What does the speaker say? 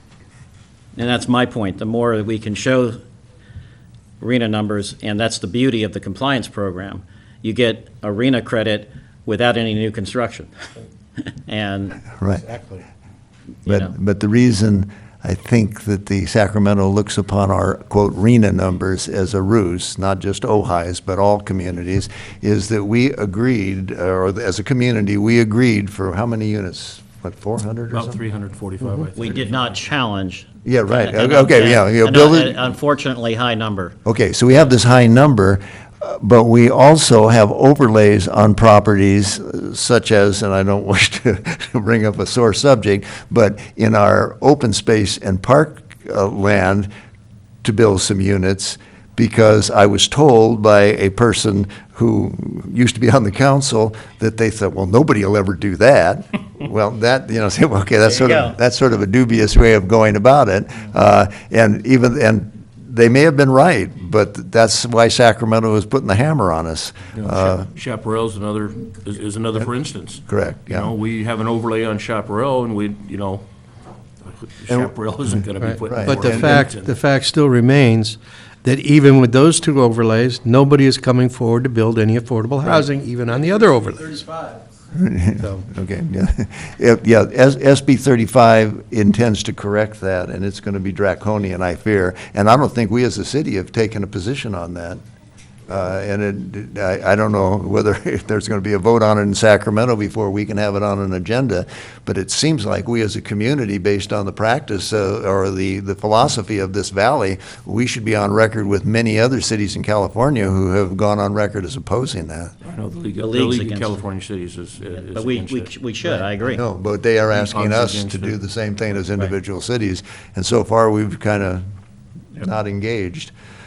And that's my point. The more that we can show arena numbers, and that's the beauty of the compliance program, you get arena credit without any new construction. And, Right. Exactly. you But, know, but the reason I think that the Sacramento looks upon our quote RENA numbers as a ruse, not just Ojai's, but all communities, is that we agreed, or as a community, we agreed for how many units? What, 400 or About something? Mm-hmm. 345, I think. we did not challenge. Yeah, right. an- Okay, yeah, yeah, an build it- Unfortunately, high number. Okay, so we have this high number, uh, but we also have overlays on properties uh, such as, and I don't wish to bring up a sore subject, but in our open space and park uh, land to build some units, because I was told by a person who used to be on the council that they thought, well, nobody will ever do that. Well, that, you know, say, well, okay, that's There sort you of, go. that's sort of a dubious way of going about it. Uh, And even, and they may have been right, but that's why Sacramento is putting the hammer on us. Uh, Chap- Chaparral's another, is- is another for instance. Correct, You know, yeah. we have an overlay on Chaparral, and we, you know, Chaparral isn't going to be Right. put in. But the Warrenton. fact, the fact still remains that even with those two overlays, nobody is coming forward to build any affordable housing, even on the other overlays. So, Okay, yeah. If- Yeah, S- SB 35 intends to correct that, and it's going to be draconian, I fear. And I don't think we as a city have taken a position on that. Uh, And it- I I don't know whether, if there's going to be a vote on it in Sacramento before we can have it on an agenda, but it seems like we as a community, based on the practice uh, or the the philosophy of this valley, we should be on record with many other cities in California who have gone on record as opposing that. I know The League the The league's League of against it. California Cities is is But we, against we, it. we should, I agree. No, but they are asking Us us to against it. do the same thing as individual cities, and so far, we've kind of not engaged.